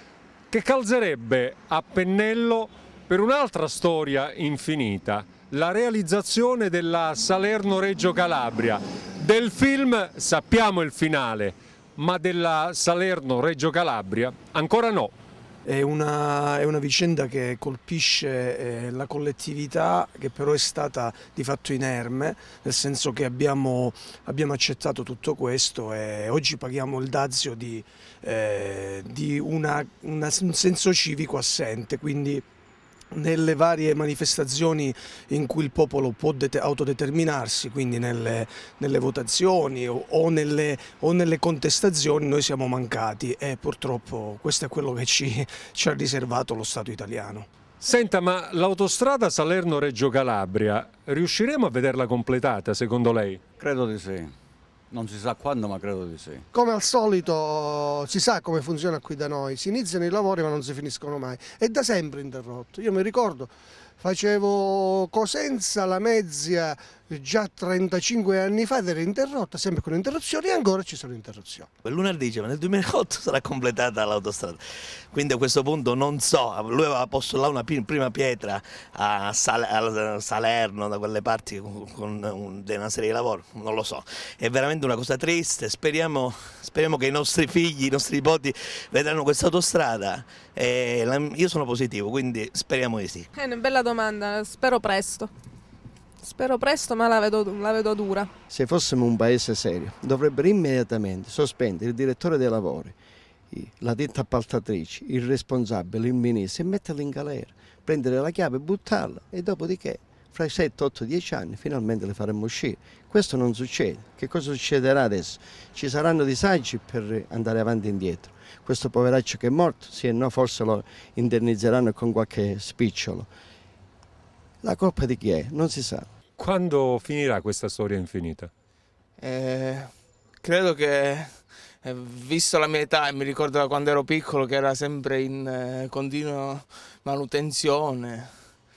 che calzerebbe a pennello per un'altra storia infinita, la realizzazione della Salerno-Reggio Calabria. Del film sappiamo il finale, ma della Salerno-Reggio Calabria ancora no. È una, è una, vicenda che colpisce eh, la collettività che però è stata di fatto inerme, nel senso che abbiamo, abbiamo accettato tutto questo e oggi paghiamo il dazio di, eh, di una, una, un senso civico assente, quindi nelle varie manifestazioni in cui il popolo può autodeterminarsi, quindi nelle, nelle votazioni o, o, nelle, o, nelle, contestazioni noi siamo mancati e purtroppo questo è quello che ci, ci ha riservato lo Stato italiano. Senta, ma l'autostrada Salerno-Reggio Calabria, riusciremo a vederla completata secondo lei? Credo di sì. Non si sa quando, ma credo di sì. Come al solito si sa come funziona qui da noi, si iniziano i lavori ma non si finiscono mai. È da sempre interrotto. Io mi ricordo, facevo Cosenza, la Mezzia, già 35 anni fa ed era interrotta, sempre con interruzioni e ancora ci sono interruzioni. Il lunedì diceva nel 2008 sarà completata l'autostrada, quindi a questo punto non so, lui aveva posto là una prima pietra a, Sal a Salerno, da quelle parti con, con una serie di lavori, non lo so, è veramente una cosa triste, speriamo, speriamo che i nostri figli, i nostri nipoti vedranno questa autostrada e io sono positivo, quindi speriamo di sì. È una bella domanda, spero presto. Spero presto, ma la vedo, la vedo, dura. Se fossimo un paese serio, dovrebbero immediatamente sospendere il direttore dei lavori, la ditta appaltatrice, il responsabile, il ministro e metterli in galera, prendere la chiave, buttarla e dopodiché fra i 7, 8, 10 anni finalmente le faremmo uscire. Questo non succede. Che cosa succederà adesso? Ci saranno disagi per andare avanti e indietro. Questo poveraccio che è morto, sì e no, forse lo indennizzeranno con qualche spicciolo la colpa di chi è? Non si sa. Quando finirà questa storia infinita? Eh, credo che, eh, visto la mia età, e mi ricordo da quando ero piccolo che era sempre in eh, continua manutenzione,